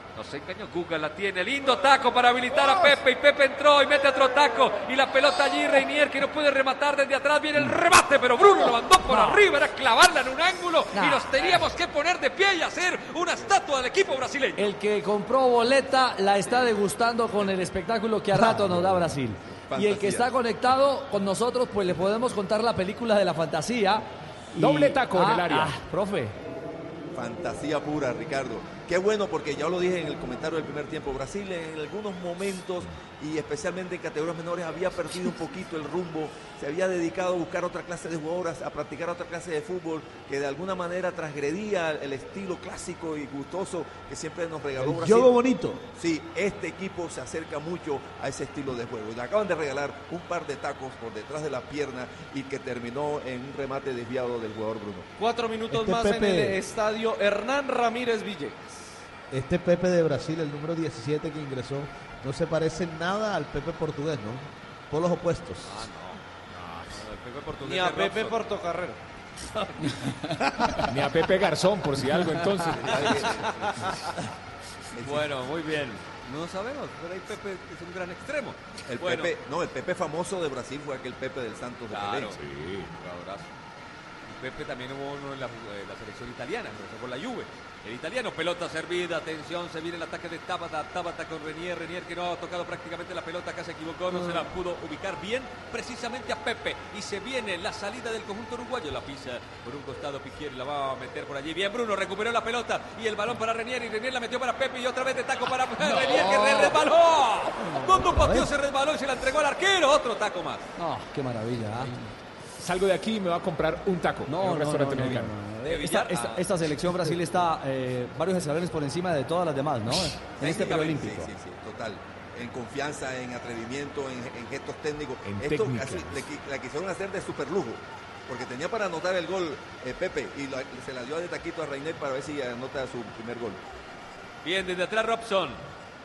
No se engañó, Guga la tiene, lindo taco para habilitar a Pepe y Pepe entró y mete otro taco y la pelota allí, Reinier que no puede rematar desde atrás, viene el remate, pero Bruno lo mandó por No. arriba, era clavarla en un ángulo y No. nos teníamos que poner de pie y hacer una estatua del equipo brasileño. El que compró boleta la está degustando con el espectáculo que a rato nos da Brasil. Y el que está conectado con nosotros, pues le podemos contar la película de la fantasía. Y- Doble taco en Ah, el área. ah, profe. Fantasía pura, Ricardo. Qué bueno porque ya lo dije en el comentario del primer tiempo. Brasil en algunos momentos y especialmente en categorías menores había perdido un poquito el rumbo. Se había dedicado a buscar otra clase de jugadoras, a practicar otra clase de fútbol que de alguna manera transgredía el estilo clásico y gustoso que siempre nos regaló El Brasil. juego bonito. Sí, este equipo se acerca mucho a ese estilo de juego. Le acaban de regalar un par de tacos por detrás de la pierna y que terminó en un remate desviado del jugador Bruno. Cuatro minutos Este más en el estadio Hernán Ramírez Villegas. Este Pepe de Brasil, el número 17 que ingresó, no se parece nada al Pepe portugués, ¿no? Por los opuestos. Ni a Pepe Portocarrero. Ni a Pepe Garzón, por si algo, entonces. Bueno, muy bien. No sabemos, pero ahí Pepe es un gran extremo. El Bueno, Pepe, no, el Pepe famoso de Brasil fue aquel Pepe del Santos de Claro, Pelé. sí, jugadorazo. Y Pepe también hubo uno en la, eh, la selección italiana, fue por la Juve. El italiano, pelota servida, atención, se viene el ataque de Tabata, Tabata con Renier, Renier que no ha tocado prácticamente la pelota, acá se equivocó, no se la pudo ubicar bien, precisamente a Pepe. Y se viene la salida del conjunto uruguayo, la pisa por un costado Piquier, la va a meter por allí. Bien, Bruno recuperó la pelota y el balón para Renier y Renier la metió para Pepe y otra vez de taco para Renier que re- resbaló. Cuando pateó se resbaló y se la entregó al arquero, otro taco más. No, qué maravilla. ¿ah? Salgo de aquí y me voy a comprar un taco en No, un no, restaurante no, no, mexicano. no, no. De Esta, Villar- esta- esta selección Brasil está eh, varios escalones por encima de todas las demás, ¿no? En este preolímpico. Sí, sí, sí, total. En confianza, en atrevimiento, en, en gestos técnicos. En Esto le, la quisieron hacer de super lujo. Porque tenía para anotar el gol eh, Pepe y se la dio de taquito a Reiner para ver si anota su primer gol. Bien, desde atrás Robson.